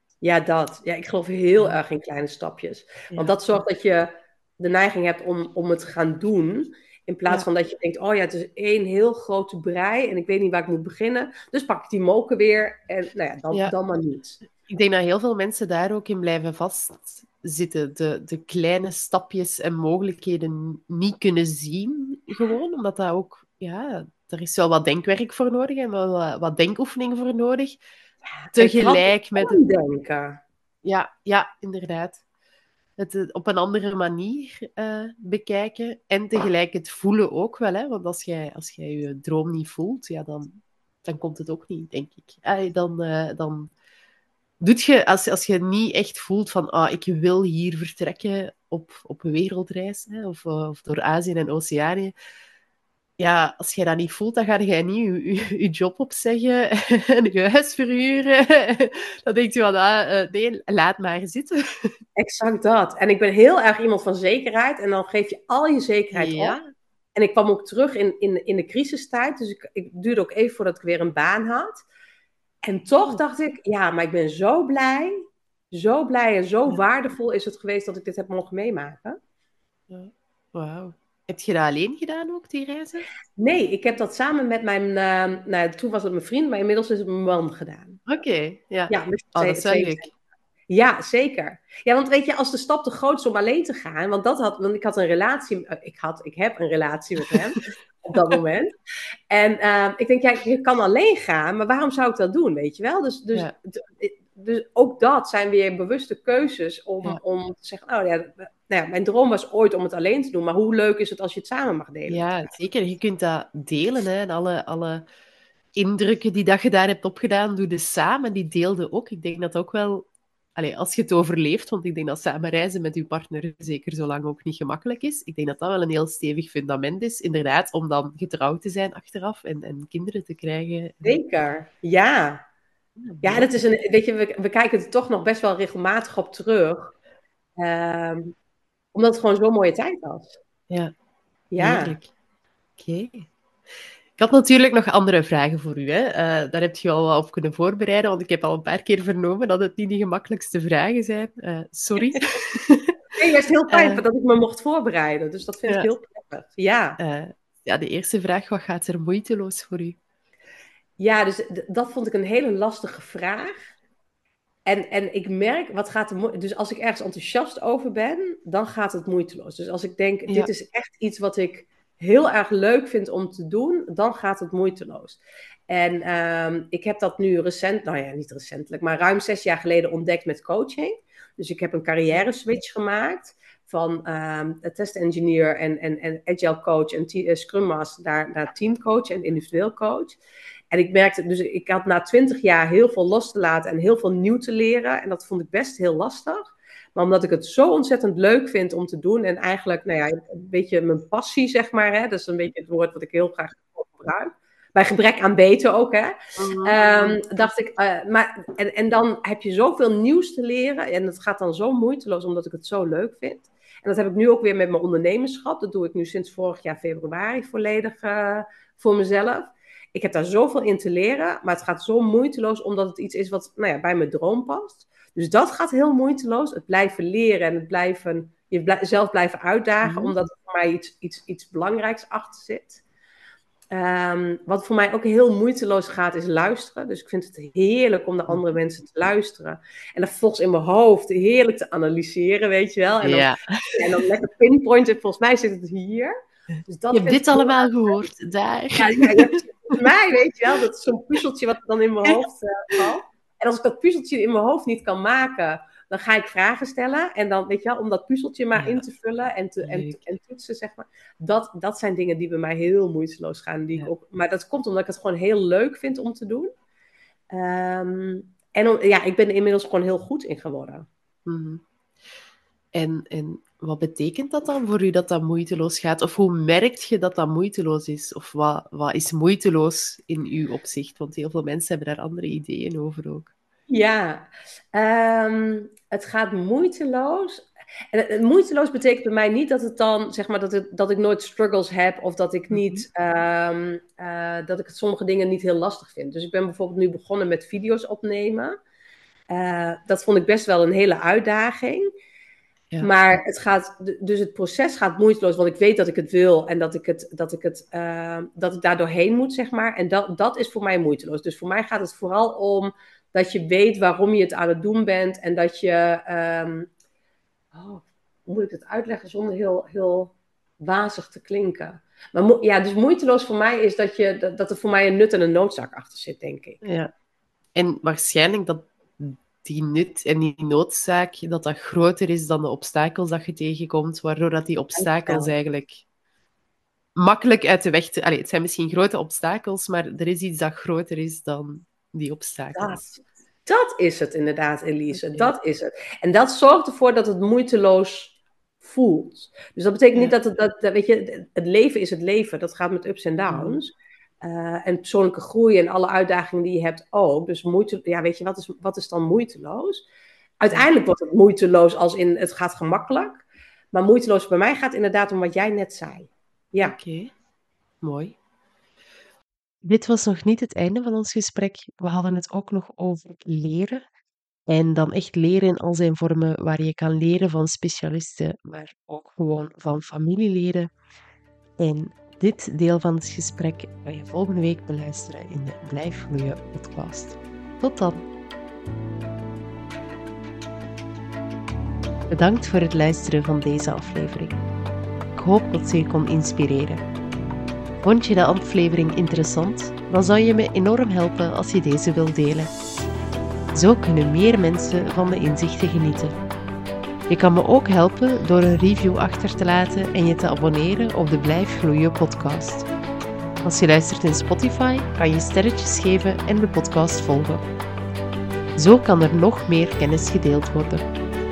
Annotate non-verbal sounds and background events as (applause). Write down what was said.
Ja, dat. Ja, ik geloof heel erg in kleine stapjes. Ja. Want dat zorgt dat je de neiging hebt om, om het te gaan doen. In plaats Ja. van dat je denkt, oh ja, het is één heel grote brei en ik weet niet waar ik moet beginnen. Dus pak ik die moken weer en nou ja, dan, Ja. dan maar niet. Ik denk dat heel veel mensen daar ook in blijven vastzitten. De, de kleine stapjes en mogelijkheden niet kunnen zien, gewoon. Omdat dat ook, ja, er is wel wat denkwerk voor nodig en wel wat, wat denkoefening voor nodig. Tegelijk met het denken. Ja, ja, inderdaad. Het eh, op een andere manier eh, bekijken en tegelijk het voelen ook wel. Hè? Want als jij, als jij je droom niet voelt, ja, dan, dan komt het ook niet, denk ik. Dan, eh, dan doet je, als, als je niet echt voelt van, ah, ik wil hier vertrekken op, op een wereldreis, hè, of, eh, of door Azië en Oceanië, ja, als jij dat niet voelt, dan ga jij niet je, je, je job opzeggen (laughs) en je huis verhuren. (laughs) Dan denk je van, ah, eh, nee, laat maar zitten. Exact dat. En ik ben heel erg iemand van zekerheid en dan geef je al je zekerheid op. En ik kwam ook terug in, in, in de crisistijd. Dus ik, ik duurde ook even voordat ik weer een baan had. En toch dacht ik, ja, maar ik ben zo blij. Zo blij en zo Ja. waardevol is het geweest dat ik dit heb mogen meemaken. wauw. Heb je dat alleen gedaan ook, die reizen? Nee, ik heb dat samen met mijn, eh, nou, toen was het mijn vriend, maar inmiddels is het mijn man gedaan. Oké, ja. Ja, met Oh, dat twee- leuk. Ja, zeker. Ja, want weet je, als de stap te groot is om alleen te gaan, want dat had, want ik had een relatie, eh, ik had, ik heb een relatie met hem (laughs) op dat moment. En eh, ik denk, ja, je kan alleen gaan, maar waarom zou ik dat doen, weet je wel? Dus, dus, Ja. dus ook dat zijn weer bewuste keuzes om, Ja. om te zeggen, oh ja, nou ja, mijn droom was ooit om het alleen te doen, maar hoe leuk is het als je het samen mag delen? Ja, zeker. Je kunt dat delen. Hè. En alle, alle indrukken die dat je daar hebt opgedaan, doe je samen. Die deelde ook. Ik denk dat ook wel... Allee, als je het overleeft, want ik denk dat samen reizen met je partner zeker zo lang ook niet gemakkelijk is. Ik denk dat dat wel een heel stevig fundament is, inderdaad, om dan getrouwd te zijn achteraf en, en kinderen te krijgen. Zeker, ja. Ja, het is een, weet je, we, we kijken er toch nog best wel regelmatig op terug. Ehm, omdat het gewoon zo'n mooie tijd was. Ja, Ja. Oké. Ik had natuurlijk nog andere vragen voor u. Hè. Eh, daar heb je al wat op kunnen voorbereiden, want ik heb al een paar keer vernomen dat het niet de gemakkelijkste vragen zijn. Eh, sorry. (laughs) (laughs) nee, het is heel fijn Eh, dat ik me mocht voorbereiden. Dus dat vind ik heel prettig. Ja, ja, de eerste vraag, wat gaat er moeiteloos voor u? ja dus dat vond ik een hele lastige vraag. En, en ik merk, wat gaat er dus als ik ergens enthousiast over ben, dan gaat het moeiteloos. Dus als ik denk, Ja. dit is echt iets wat ik heel erg leuk vind om te doen, dan gaat het moeiteloos. En ehm, ik heb dat nu recent, nou ja, niet recentelijk, maar ruim zes jaar geleden ontdekt met coaching. Dus ik heb een carrière switch gemaakt van ehm test engineer en, en, en agile coach en eh, scrum master naar, naar teamcoach en individueel coach. En ik merkte, dus ik had na twintig jaar heel veel los te laten en heel veel nieuw te leren. En dat vond ik best heel lastig. Maar omdat ik het zo ontzettend leuk vind om te doen. En eigenlijk, nou ja, een beetje mijn passie, zeg maar. Hè? Dat is een beetje het woord wat ik heel graag gebruik. Bij gebrek aan beter ook, hè. Mhm. Ehm, dacht ik, eh, maar, en, en dan heb je zoveel nieuws te leren. En het gaat dan zo moeiteloos, omdat ik het zo leuk vind. En dat heb ik nu ook weer met mijn ondernemerschap. Dat doe ik nu sinds vorig jaar februari volledig eh, voor mezelf. Ik heb daar zoveel in te leren, maar het gaat zo moeiteloos omdat het iets is wat nou ja, bij mijn droom past. Dus dat gaat heel moeiteloos. Het blijven leren en het blijven, jezelf blijven uitdagen, Mhm. omdat er voor mij iets, iets, iets belangrijks achter zit. Ehm, wat voor mij ook heel moeiteloos gaat, is luisteren. Dus ik vind het heerlijk om naar andere mensen te luisteren. En dan vervolgens in mijn hoofd heerlijk te analyseren, weet je wel. En dan, Ja, (laughs) en dan lekker pinpointen. Volgens mij zit het hier. Dus dat je hebt dit allemaal gehoord. Daar. ja, volgens mij, weet je wel, dat is zo'n puzzeltje wat dan in mijn hoofd eh, valt. En als ik dat puzzeltje in mijn hoofd niet kan maken, dan ga ik vragen stellen. En dan, weet je wel, om dat puzzeltje maar Ja. in te vullen en, te, en, en toetsen, zeg maar. Dat, dat zijn dingen die bij mij heel moeiteloos gaan. Die ik ook, maar dat komt omdat ik het gewoon heel leuk vind om te doen. Ehm, en om- ja, ik ben er inmiddels gewoon heel goed in geworden. Mhm. En, en wat betekent dat dan voor u dat dat moeiteloos gaat? Of hoe merkt je dat dat moeiteloos is? Of wat, wat is moeiteloos in uw opzicht? Want heel veel mensen hebben daar andere ideeën over ook. Ja, ehm, het gaat moeiteloos. En moeiteloos betekent bij mij niet dat het dan, zeg maar, dat, het, dat ik nooit struggles heb of dat ik niet, ehm, eh, dat ik het sommige dingen niet heel lastig vind. Dus ik ben bijvoorbeeld nu begonnen met video's opnemen. Eh, dat vond ik best wel een hele uitdaging. Ja. Maar het gaat, dus het proces gaat moeiteloos, want ik weet dat ik het wil en dat ik, het, dat ik, het, eh, dat ik daar doorheen moet, zeg maar. En dat, dat is voor mij moeiteloos. Dus voor mij gaat het vooral om dat je weet waarom je het aan het doen bent en dat je, ehm, oh, hoe moet ik het uitleggen zonder heel, heel wazig te klinken? Maar ja, dus moeiteloos voor mij is dat, je, dat, dat er voor mij een nut en een noodzaak achter zit, denk ik. Ja. En waarschijnlijk dat die nut en die noodzaak, dat dat groter is dan de obstakels dat je tegenkomt, waardoor dat die obstakels eigenlijk makkelijk uit de weg te... Allee, het zijn misschien grote obstakels, maar er is iets dat groter is dan die obstakels. Dat, dat is het inderdaad, Elise. Dat is het. En dat zorgt ervoor dat het moeiteloos voelt. Dus dat betekent niet dat het, dat, dat- weet je, het leven is het leven. Dat gaat met ups en downs. Eh, en persoonlijke groei en alle uitdagingen die je hebt ook. Dus moeite, ja, weet je, wat is, wat is dan moeiteloos? Uiteindelijk wordt het moeiteloos als in het gaat gemakkelijk. Maar moeiteloos bij mij gaat inderdaad om wat jij net zei. Ja. Oké, mooi. Dit was nog niet het einde van ons gesprek. We hadden het ook nog over leren. En dan echt leren in al zijn vormen, waar je kan leren van specialisten, maar ook gewoon van familieleden. En dit deel van het gesprek ga je volgende week beluisteren in de Blijf Groeien podcast. Tot dan! Bedankt voor het luisteren van deze aflevering. Ik hoop dat ze je kon inspireren. Vond je de aflevering interessant? Dan zou je me enorm helpen als je deze wilt delen. Zo kunnen meer mensen van de inzichten genieten. Je kan me ook helpen door een review achter te laten en je te abonneren op de Blijf Gloeien podcast. Als je luistert in Spotify, kan je sterretjes geven en de podcast volgen. Zo kan er nog meer kennis gedeeld worden.